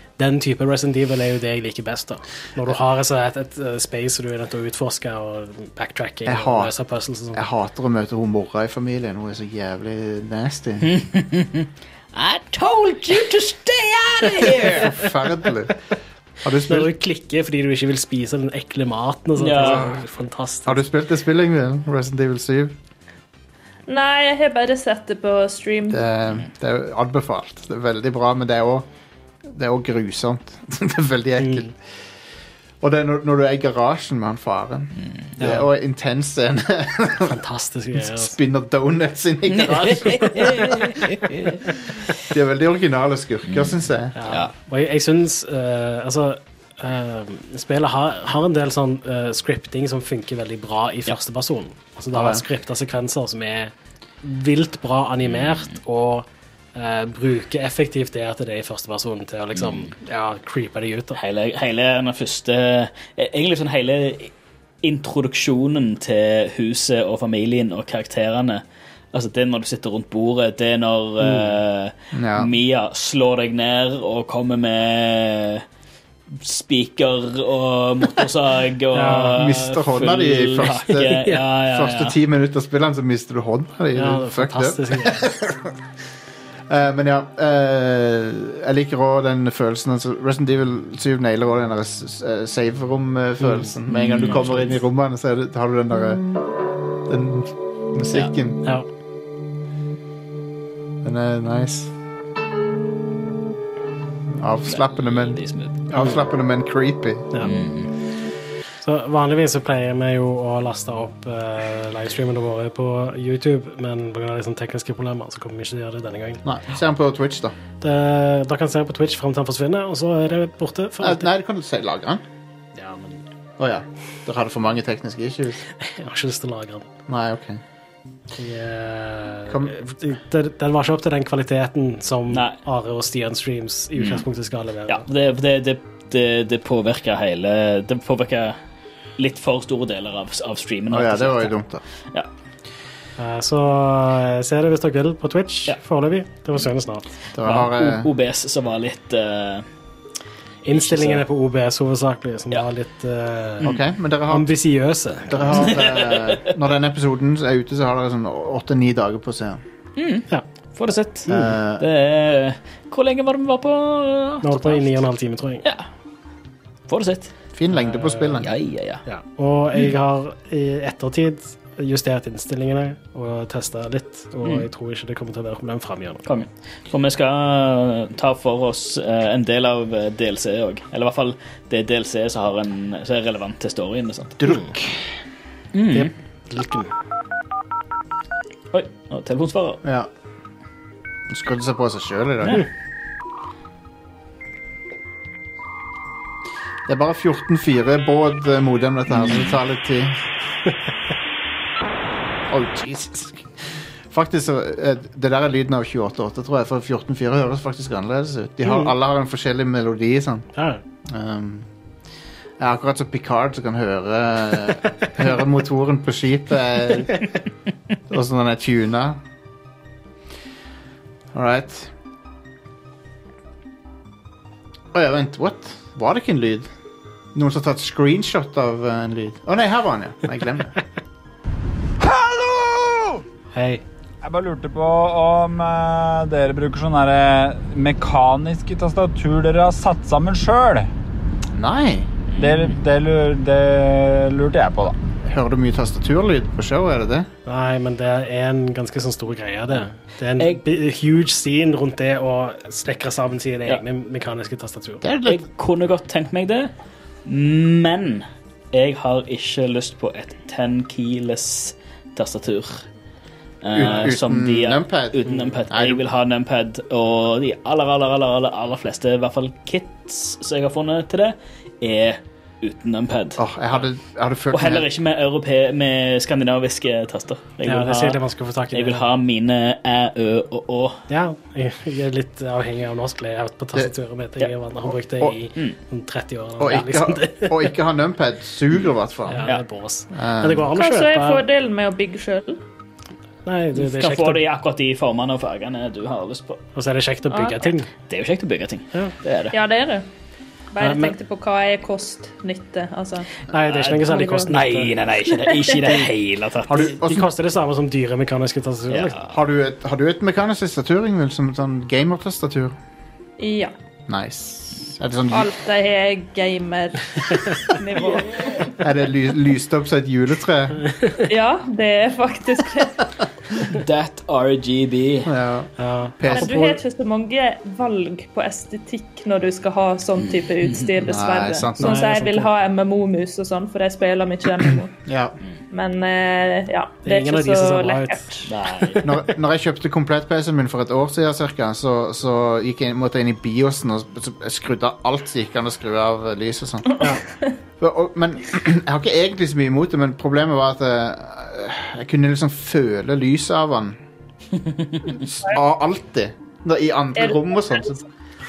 den type Resident Evil er jo det jeg liker best. da. Når du har altså, et, et eh, space som du er nødt til å utforske og backtracking Jeg og har- løse puzzles og sånn. Jeg hater å møte hun mora i familien. Hun er så jævlig nasty. Mm. I told you to stay out of here! Forferdelig. Har du Når spilt, du klikker fordi du ikke vil spise den ekle maten og sånt. Ja. det er så Fantastisk. har du spilt det spillet, Ingvild? Resident Evil 7? Nei, jeg har bare sett det på stream. Det, det er jo anbefalt. Det er veldig bra, men det er òg det er også grusomt. det er veldig Mm. ekkelt. Og det er når, når du er i garasjen med han faren. Mm. Det er òg intens scene. Fantastisk greier. altså. Spinner donuts inn i garasjen. De er veldig originale skurker, syns jeg. Mm. Ja. Og jeg, jeg syns Altså eh, Spillet har, har en del sånn eh, scripting som funker veldig bra i første person. Altså Det har Ja, ja. vært skripta sekvenser som er vilt bra animert Mm. og eh, bruker effektivt det at det er i første person til å liksom Mm. ja, creepe deg ut. da. Hele, hele den første Egentlig sånn hele introduksjonen til huset og familien og karakterene. Altså Det er når du sitter rundt bordet, det er når eh, Mm. Ja. Mia slår deg ned og kommer med spiker og motorsag og Ja, mister hånda di i full første, hakke. Ja, ja, ja. første ti minutter av spillet, så mister du hånda di. Ja, det er Fuck det. fantastisk. Eh, men ja, eh, jeg liker òg den følelsen altså, Resident Evil 7 nailer òg den der s- eh, save-rom-følelsen. Med en gang du kommer inn i rommene, så er det, har du den derre Den musikken. Ja. Den er nice. Avslappende, men Avslappende, men creepy. Ja. Så Vanligvis så pleier vi jo å laste opp eh, livestreamene våre på YouTube, men pga. Liksom tekniske problemer så kommer vi ikke til å gjøre det denne gangen. Nei, Se den på Twitch, da. Det, dere kan se den på Twitch frem til den forsvinner, og så er det borte. For Eh, alltid. Nei, du kan se, lagre den. Ja, men Å ja. Dere hadde for mange tekniske issues. jeg har ikke lyst til å lagre den. Nei, OK. Jeg, Kom- eh, den, den var ikke opp til den kvaliteten som Are og Stian Streams i utgangspunktet skal levere. Ja, det, det, det, det, det påvirker hele Det påvirker litt for store deler av, av streamen. Å ja, rett og det var slett. jo dumt, da. Ja. Eh, Så eh, se det hvis dere vil på Twitch foreløpig. Det forsvinner snart. Det var, eh, O- OBS som var litt eh, Innstillingene på OBS hovedsakelig, som var litt eh, Ok, men dere har- ambisiøse. Dere har, eh, når denne episoden er ute, så har dere sånn åtte-ni dager på seg. mm, Ja. Få det sett. Eh, Det er Hvor lenge var det vi var på? Vi holdt på i ni og en halv time, tror jeg. Få det sett. Fin lengde på spillet. Ja, ja, ja. Ja. Og jeg har i ettertid justert innstillingene og testa litt, og Mm. jeg tror ikke det kommer til å være et problem framover. Konge. For vi skal ta for oss eh, en del av eh, DLC òg. Eller i hvert fall det DLC som, har en, som er liksom. relevant til storyen. Sant? Druk. Mm. Lykken. Oi, nå, telefonsvarer. Ja. Hun skrudde seg på seg sjøl i dag. Ja. Det er bare 14-4 båt eh, modem, dette her, så det tar litt tid. oh, Jesus. Faktisk, så, eh, Det der er lyden av 28.8, tror jeg, for 14-4 høres faktisk annerledes ut. De har, Mhm. Alle har en forskjellig melodi. sånn. Ja. Um, jeg er akkurat som Picard som kan høre, høre motoren på skipet eh, og sånn den er tuna. All right. Å ja, vent, what? Var det ikke en lyd? Noen som har tatt screenshot av eh, en lyd? Å nei, her var den, ja. Jeg glemte det. Hallo! Hei. Jeg bare lurte på om eh, dere bruker sånne her, eh, mekaniske tastatur dere har satt sammen sjøl. Nei. Det, det, lur- det lurte jeg på, da. Hører du mye tastaturlyd på show, er det det? Nei, men det er en ganske sånn stor greie, det. Det er en bi- huge scene rundt det å snekre sammen sine Ja. egne mekaniske tastatur. Jeg kunne godt tenkt meg det, men jeg har ikke lyst på et 10 keyless tastatur. eh, Ut- som uten de- numpad? Uten numpad. Jeg vil ha numpad, og de aller, aller, aller, aller, aller fleste, i hvert fall kits som jeg har funnet til det, er uten numpad. jeg hadde, følt og heller ikke med, europe, med skandinaviske taster. Jeg Ja, vil det er ha- sikkert vanskelig å få tak i. Jeg vil ha mine æ, ø og å. Ja, jeg jeg er litt avhengig av norsk layout på tastaturet mitt. Jeg er vant- har brukt det Og- i mm. sånn 30 år. Og ikke, liksom. ha- og ikke ha numpad suger, i hvert fall. Ja, det er bås. Um, Men det går an å Hva så er kjøpe fordelen med å bygge sjøl? Nei, det, Du det er kan kjekt få å det i akkurat de formene og fargene du har lyst på. Og så er det kjekt å bygge Ah, ok. ting. Det er jo kjekt å bygge ting. Det er det. Ja, det er det. Nei, Bare men- tenkte på hva er kost-nytte, altså. Nei, det er ikke noe særlig kost. Nei, nei, nei, ikke det- ikke i det hele tatt. Har du, de koster det samme som dyre mekaniske tastaturer. liksom. Har du et, har du et mekanisk tastatur, Ingvild? Som et sånn gamertastatur? Ja. Nice. Er det, sånn, Alt de har, er gamer-nivå. er det ly, lyst opp som et juletre? Ja, det er faktisk det. That RGB. Ja. Men du har ikke så mange valg på estetikk når du skal ha sånn type utstyr, dessverre. Nei, sant. sånn som Nei, jeg sant vil det. ha MMO-mus og sånn, for jeg spiller mye MMO. Ja. Men eh, ja, det er ikke så lekkert. Når, når jeg kjøpte komplett-PC-en min for et år siden, cirka, så, så gikk jeg, måtte jeg inn i biosen og så jeg skrudde av alt som gikk an å skru av eh, lys og sånn. Og- og- Men jeg har ikke egentlig så mye imot det, men problemet var at eh, jeg kunne liksom føle lyset av den. S- av Alltid. Da, I andre Er du rom og sånn. Så.